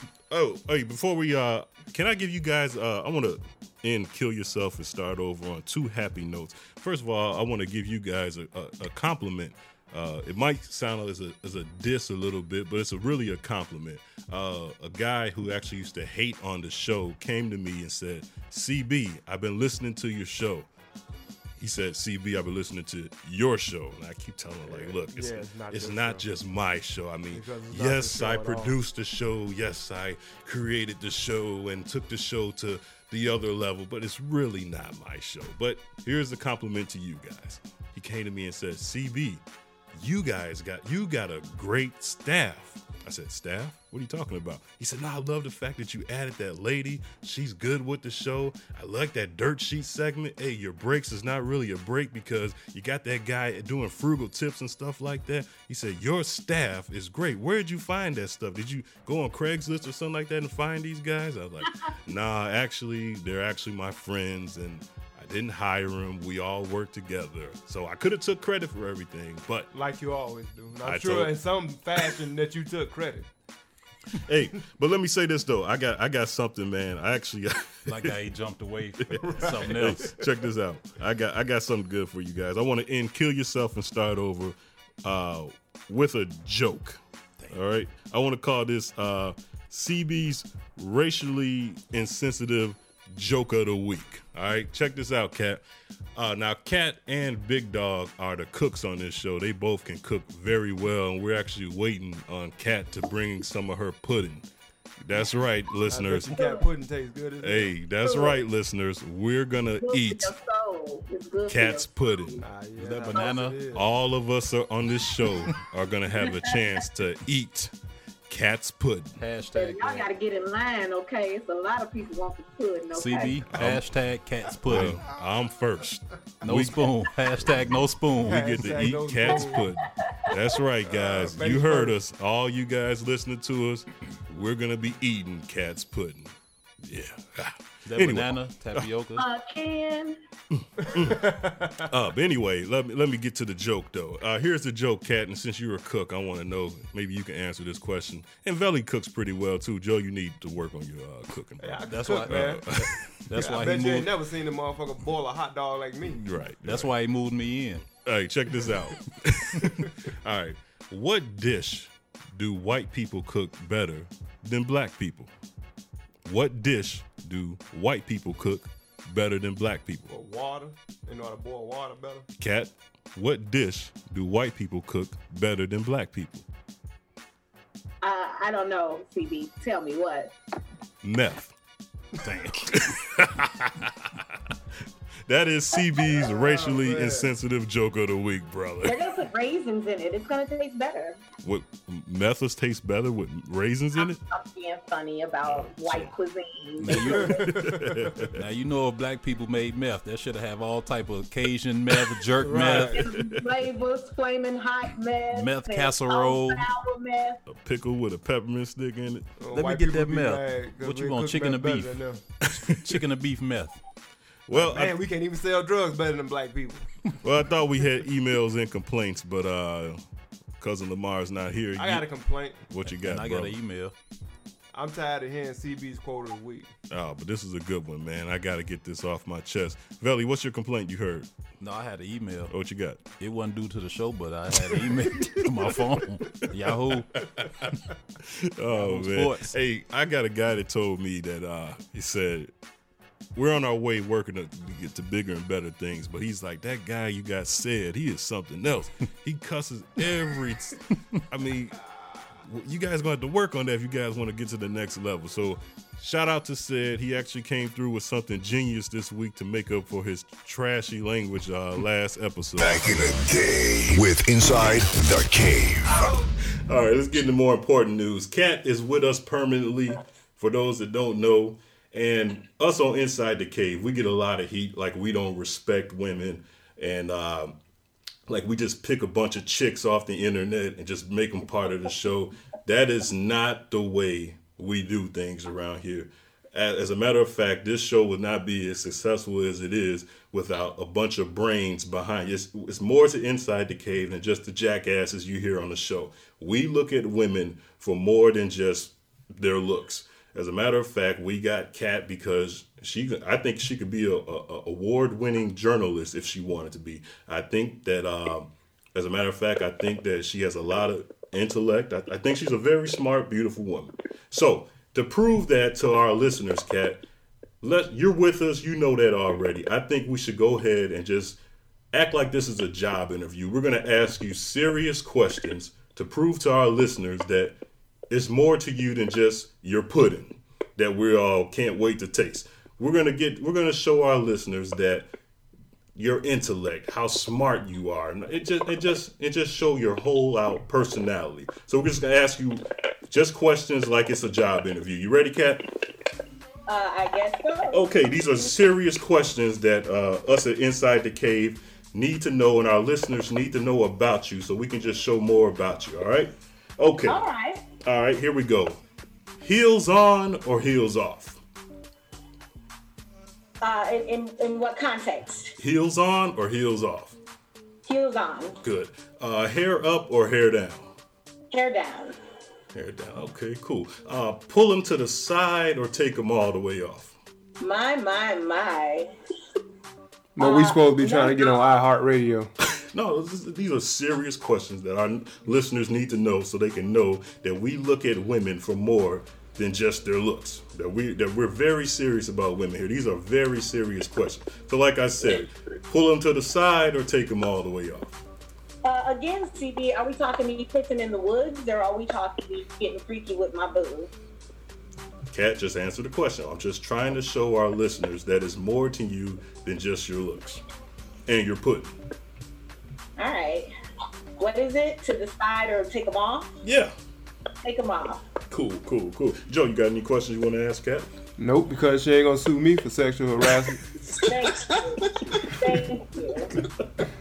Oh, hey, before we uh can I give you guys uh I want to end kill yourself and start over on two happy notes. First of all, I want to give you guys a, a, a compliment. Uh, it might sound as a as a diss a little bit, but it's a really a compliment. Uh, a guy who actually used to hate on the show came to me and said, "CB, I've been listening to your show." He said, "CB, I've been listening to your show," and I keep telling him, "Like, look, it's, Yeah, it's it's not, not just, my show. I mean, not yes, I all. produced the show. Yes, I created the show and took the show to the other level, but it's really not my show. But here's the compliment to you guys. He came to me and said, "CB, you guys got you got a great staff." I said, "Staff? What are you talking about?" He said, "No, I love the fact that you added that lady. She's good with the show. I like that dirt sheet segment. Hey, your breaks is not really a break because you got that guy doing frugal tips and stuff like that." He said, "Your staff is great. Where did you find that stuff? Did you go on Craigslist or something like that and find these guys?" I was like, "Nah, actually, they're actually my friends and." I didn't hire him. We all worked together. So I could have took credit for everything, but Like you always do. And I'm I sure told- in some fashion that you took credit. hey, but let me say this though. I got I got something, man. I actually Like how he jumped away from something else. check this out. I got I got something good for you guys. I want to end kill yourself and start over uh, with a joke. All right. I want to call this uh, CB's racially insensitive joke of the week. All right. Check this out, Kat. Uh, now, Kat and Big Dog are the cooks on this show. They both can cook very well, and we're actually waiting on Kat to bring some of her pudding. That's right, listeners. I cat pudding tastes good. As Hey, that's right, listeners. We're gonna eat for your soul. It's cat's your- pudding. Is that banana? All of us are on this show are gonna have a chance to eat cat's pudding. Hashtag Y'all gotta get in line, okay? It's a lot of people want the pudding, okay? CB. Hashtag cats pudding. Well, I'm first. No we, spoon. Hashtag no spoon. we get to eat no cat's spoon. pudding. That's right, guys. face you heard us. All you guys listening to us, we're gonna be eating cat's pudding. Yeah. That Anyway. banana, tapioca. Uh, Ken, Uh, but anyway, let me let me get to the joke though. Uh, here's the joke, Kat. And since you're a cook, I want to know maybe you can answer this question. And Velle cooks pretty well too. Joe, you need to work on your uh, cooking. Yeah, I That's cook, why- man. That's I why bet he you ain't moved. never seen a motherfucker boil a hot dog like me. right. That's why he moved me in. Hey, check this out. All right. What dish do white people cook better than black people? What dish do white people cook better than black people? Or Water. You know how to boil water better? Kat, what dish do white people cook better than black people? Uh, I don't know, CB. Tell me what. Meth. Damn. that is CB's racially man. insensitive joke of the week, brother. They're gonna put raisins in it. It's gonna taste better. What methos taste better with raisins in it? I'm being funny about white cuisine. Now you, now you know if black people made meth, that should have all type of Cajun meth, jerk meth, Flavors, flaming hot meth, Meth casserole. meth. A pickle with a peppermint stick in it. Let me get that be meth. mad 'cause What you want? Chicken or beef? Chicken or beef meth. Well, I, Man, we can't even sell drugs better than black people. well, I thought we had emails and complaints, but uh, cousin Lamar's not here. I You- got a complaint. What you got, And I bro? got an email. I'm tired of hearing CB's quote of the week. Oh, but this is a good one, man. I got to get this off my chest. Velle, what's your complaint you heard? No, I had an email. What you got? It wasn't due to the show, but I had an email to my phone. Yahoo. Oh Yahoo man. Sports. Hey, I got a guy that told me that uh he said we're on our way working to get to bigger and better things, but he's like that guy you got Ced he is something else. He cusses every. I mean, you guys gonna have to work on that if you guys want to get to the next level. So, shout out to said he actually came through with something genius this week to make up for his trashy language uh, last episode. Back in the day with Inside the Cave. All right, let's get into more important news. Cat is with us permanently. For those that don't know, and us on Inside the Cave, we get a lot of heat. Like we don't respect women, and um, like we just pick a bunch of chicks off the internet and just make them part of the show. That is not the way we do things around here. As a matter of fact, this show would not be as successful as it is without a bunch of brains behind it. It's, it's more to Inside the Cave than just the jackasses you hear on the show. We look at women for more than just their looks. As a matter of fact, we got Kat because she. I think she could be a, a, award-winning journalist if she wanted to be. I think that, um, as a matter of fact, I think that she has a lot of intellect. I, I think she's a very smart, beautiful woman. So to prove that to our listeners, Kat, let you're with us. You know that already. I think we should go ahead and just act like this is a job interview. We're going to ask you serious questions to prove to our listeners that it's more to you than just your pudding that we all can't wait to taste. We're going to get we're going to show our listeners that your intellect, how smart you are. It just it just it just show your whole out personality. So we're just going to ask you just questions like it's a job interview. You ready, Kat? Uh, I guess so. Okay, these are serious questions that uh, us at Inside the Cave need to know, and our listeners need to know about you, so we can just show more about you. All right? Okay. All right. All right. Here we go. Heels on or heels off? Uh, in, in, in what context? Heels on or heels off? Heels on, Good. Uh, hair up or hair down? hair down. Hair down. Okay, cool. Uh, pull them to the side or take them all the way off? My, my, my. But we supposed to be trying to get on iHeartRadio. No, is- these are serious questions that our listeners need to know so they can know that we look at women for more than just their looks. That we that we're very serious about women here. These are very serious questions. So, like I said, pull them to the side or take them all the way off. Uh, again, CB, are we talking me pissing in the woods or are we talking me getting freaky with my boo? Kat, just answer the question. I'm just trying to show our listeners that it's more to you than just your looks and your pudding. All right. What is it? To the side or take them off? Yeah. Take them off. Cool, cool, cool. Joe, you got any questions you want to ask Kat? Nope, because she ain't gonna sue me for sexual harassment. Thank you. Thank you.